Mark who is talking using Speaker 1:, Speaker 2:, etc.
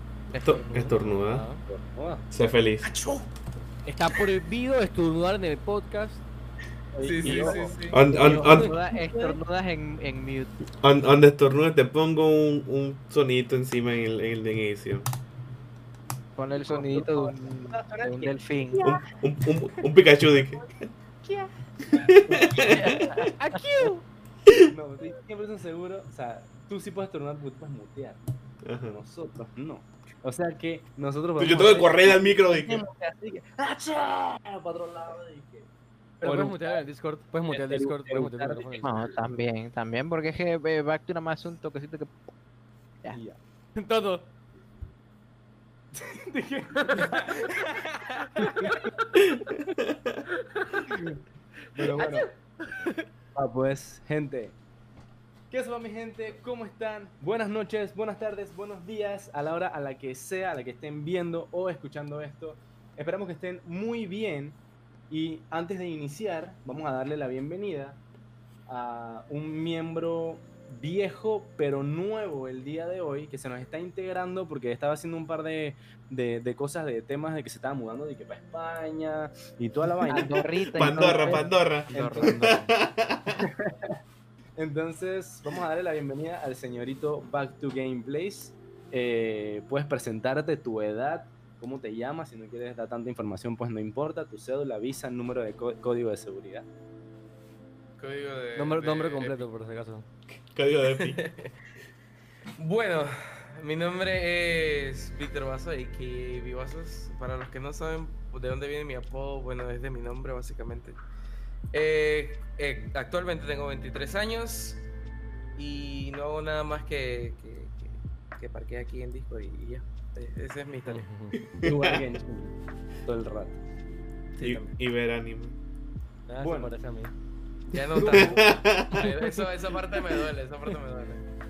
Speaker 1: Esto- estornuda.
Speaker 2: Oh,
Speaker 1: Sé feliz.
Speaker 3: Está prohibido estornudar en el podcast.
Speaker 4: Sí, sí, sí, sí.
Speaker 1: On- on- on-
Speaker 5: Estornudas, estornudas en, en mute.
Speaker 1: on- Donde estornuda te pongo un, un sonito encima en el, en el de inicio.
Speaker 5: Ponle el sonidito de un, de un delfín.
Speaker 1: Un, un, un, un Pikachu de que-
Speaker 2: No, estoy 100% seguro. O sea, tú sí puedes estornudar tú puedes mutear.
Speaker 1: Ajá.
Speaker 2: Nosotros no. O sea que nosotros
Speaker 1: Yo tengo que correr al micro de que.
Speaker 2: ¡achá! Para otro lado. que-
Speaker 3: Pero puedes mutear el Discord, puedes mutear el Discord, puedes mutear el micrófono.
Speaker 5: No, también, también, porque es que eh, Back to nada más un toquecito que. Ya.
Speaker 3: Todo.
Speaker 2: Pero bueno. Ah, pues, gente. ¿Qué va mi gente? ¿Cómo están? Buenas noches, buenas tardes, buenos días a la hora a la que sea, a la que estén viendo o escuchando esto. Esperamos que estén muy bien. Y antes de iniciar, vamos a darle la bienvenida a un miembro viejo pero nuevo el día de hoy que se nos está integrando porque estaba haciendo un par de, de- de cosas de temas de que se estaba mudando de que para España y toda la vaina.
Speaker 5: Andorrita
Speaker 1: Pandorra,
Speaker 5: todo.
Speaker 1: Pandorra.
Speaker 2: Entonces, vamos a darle la bienvenida al señorito Back to Gameplays. Eh, puedes presentarte tu edad, cómo te llamas, si no quieres dar tanta información, pues no importa, tu cédula, visa, número de có- código de seguridad.
Speaker 4: Código de.
Speaker 3: Nombre,
Speaker 4: de-
Speaker 3: nombre completo, por si acaso.
Speaker 1: Código de Pi.
Speaker 4: Bueno, mi nombre es Víctor Vaso, a.k.a. Vivazos. Para los que no saben de dónde viene mi apodo, bueno, es de mi nombre, básicamente. Eh, eh, actualmente tengo 23 años y no hago nada más que, que, que, que parquear aquí en Discord y, ya. Eh, Esa es mi historia.
Speaker 2: Jugar Genshin todo el rato.
Speaker 4: Sí,
Speaker 1: Y, y ver anime.
Speaker 3: Ah,
Speaker 2: Bueno.
Speaker 3: se parece a mí.
Speaker 4: Ya no tanto. Eso, esa parte me duele, esa parte me duele.